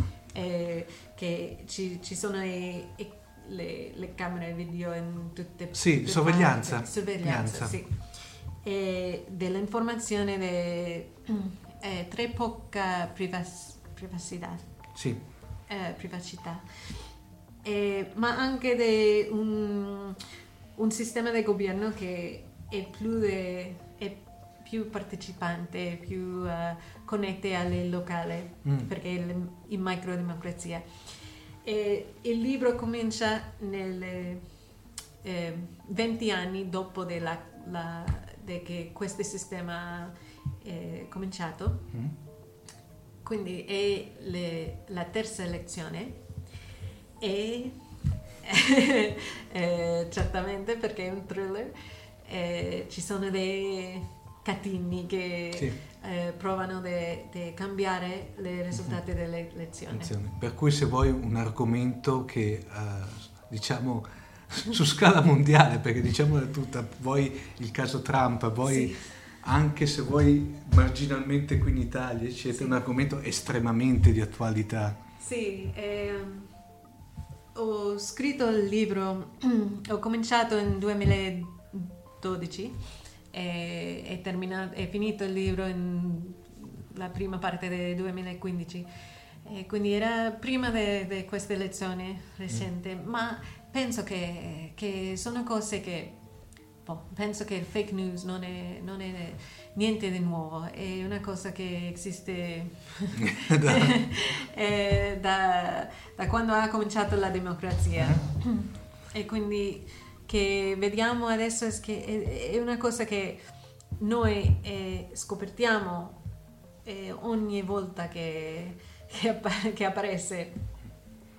eh, che ci, ci sono i- i- le, le camere video in tutte Sì, tutte sorveglianza. parti. Sorveglianza, sì. E dell'informazione de, eh, tre poca privas- privacità. sì, eh, privacità, Eh, ma anche di un, un sistema di governo che è più, de- è più partecipante, più eh, connette alle locali, Mm. perché è in microdemocrazia. E il libro comincia nel 20 anni dopo della, la, de che questo sistema è cominciato. Mm. Quindi è le- la terza elezione e eh, certamente perché è un thriller eh, ci sono dei cattivi che Sì. eh, provano di cambiare i risultati delle attenzione. Per cui se vuoi un argomento che, eh, diciamo, su scala mondiale, perché diciamola tutta, vuoi il caso Trump, vuoi Sì. anche se vuoi marginalmente qui in Italia, eccetera, Sì. un argomento estremamente di attualità. Sì, ehm, ho scritto il libro, ho cominciato nel 2012 e è, terminato, è finito il libro nella prima parte del 2015. E quindi era prima di questa elezione recente, ma penso che, che sono cose che boh, penso che il fake news non è, non è niente di nuovo, è una cosa che esiste eh, da, da quando ha cominciato la democrazia. E quindi che vediamo adesso è che è, una cosa che noi eh, scopertiamo eh, ogni volta che, che, app- che apparesse.